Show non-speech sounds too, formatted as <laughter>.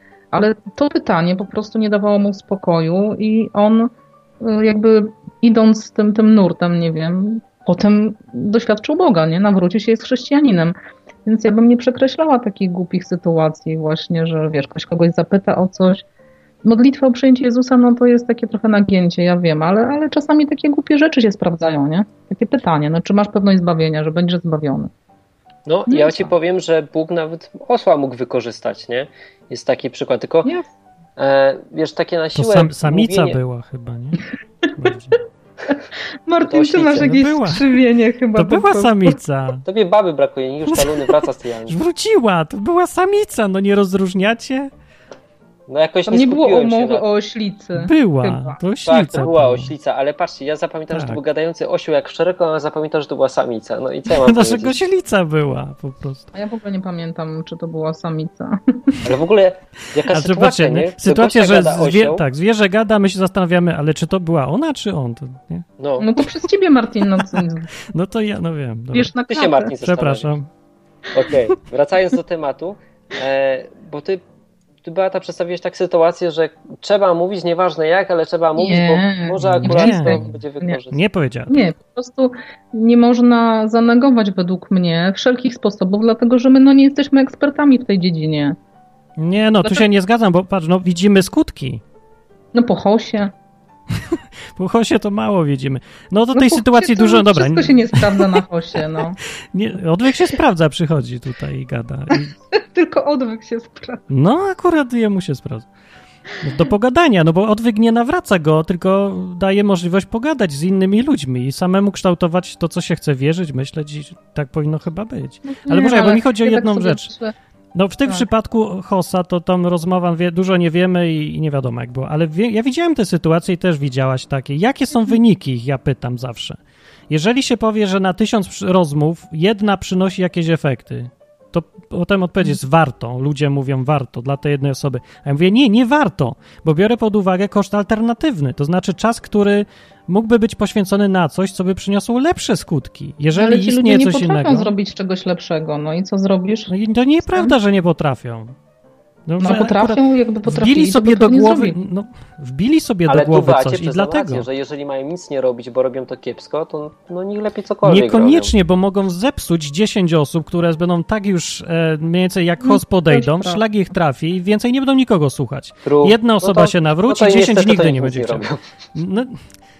ale to pytanie po prostu nie dawało mu spokoju i on y, jakby idąc tym, tym nurtem, nie wiem, potem doświadczył Boga, nie? Nawrócił się, jest chrześcijaninem. Więc ja bym nie przekreślała takich głupich sytuacji właśnie, że wiesz, ktoś kogoś zapyta o coś, modlitwa o przyjęcie Jezusa, no to jest takie trochę nagięcie, ja wiem, ale, ale czasami takie głupie rzeczy się sprawdzają, nie? Takie pytanie, no czy masz pewność zbawienia, że będziesz zbawiony? No, nie ja ci powiem, że Bóg nawet osła mógł wykorzystać, nie? Jest taki przykład, tylko nie. E, wiesz, takie na siłę... To sam, samica mówienie... była chyba, nie? Martin, ty no. masz jakieś była. skrzywienie chyba. No To była samica. <laughs> Tobie baby brakuje, już ta Luny wraca z tej Ani. Wróciła, to była samica, no nie rozróżniacie? No jakoś Tam nie, nie było umowy na... o oślicy. Była, chyba. to oślica. Tak, to była oślica, ale patrzcie, ja zapamiętam, tak. że to był gadający osioł jak szeroko, a zapamiętam, że to była samica. No i co ja mam <laughs> Nasza gosielica była po prostu. A ja w ogóle nie pamiętam, czy to była samica. Ale w ogóle jaka a sytuacja, nie? nie? Sytuacja, że zwie... tak, zwierzę gada, my się zastanawiamy, ale czy to była ona, czy on? To, nie? No. no to przez ciebie, Martin. No, no to ja, no wiem. Dobra. Wiesz, na Ty się, Martin, Przepraszam. Okej, okay. wracając do tematu, e, bo ty ty Beata przedstawiłeś tak sytuację, że trzeba mówić, nieważne jak, ale trzeba mówić, nie, bo może akurat nie, to będzie wykorzystane. Nie, nie powiedziałem. Nie, po prostu nie można zanegować według mnie wszelkich sposobów, dlatego że my no, nie jesteśmy ekspertami w tej dziedzinie. Nie, no dlatego... tu się nie zgadzam, bo patrz, no widzimy skutki. No po hosie. Po hosie to mało widzimy. No do no tej sytuacji dużo, dobra. znaczy, Wszystko się nie sprawdza na hosie, no. <laughs> Nie, odwyk się sprawdza, przychodzi tutaj i gada. I... <laughs> Tylko odwyk się sprawdza. No akurat jemu się sprawdza. Do pogadania, no bo odwyk nie nawraca go, tylko daje możliwość pogadać z innymi ludźmi i samemu kształtować to, co się chce wierzyć, myśleć i tak powinno chyba być. No, ale może, bo mi chodzi o jedną tak rzecz. Myślę. No w tym tak. przypadku Hossa to tam rozmowa wie, dużo nie wiemy i, i, nie wiadomo jak było, ale wie, ja widziałem te sytuacje i też widziałaś takie. Jakie są Mhm. wyniki, ja pytam zawsze. Jeżeli się powie, że na tysiąc rozmów jedna przynosi jakieś efekty, to potem odpowiedź jest Mhm. warto. Ludzie mówią warto dla tej jednej osoby. A ja mówię nie, nie warto, bo biorę pod uwagę koszt alternatywny, to znaczy czas, który mógłby być poświęcony na coś, co by przyniosło lepsze skutki. Jeżeli Ale ci istnieje ludzie nie coś potrafią innego. zrobić czegoś lepszego, no i co zrobisz? No i to nieprawda, że nie potrafią. No, no potrafią, jakby potrafili, wbili sobie do głowy, zrobi. no, wbili sobie Ale do głowy tu coś i dlatego. Rację, że jeżeli mają nic nie robić, bo robią to kiepsko, to no niech lepiej cokolwiek Niekoniecznie, robią. bo mogą zepsuć 10 osób, które będą tak już e, mniej więcej jak hos podejdą, no, szlag ich trafi i więcej nie będą nikogo słuchać. True. Jedna osoba no to, się nawróci, no 10 nigdy nie No będzie chciała. No,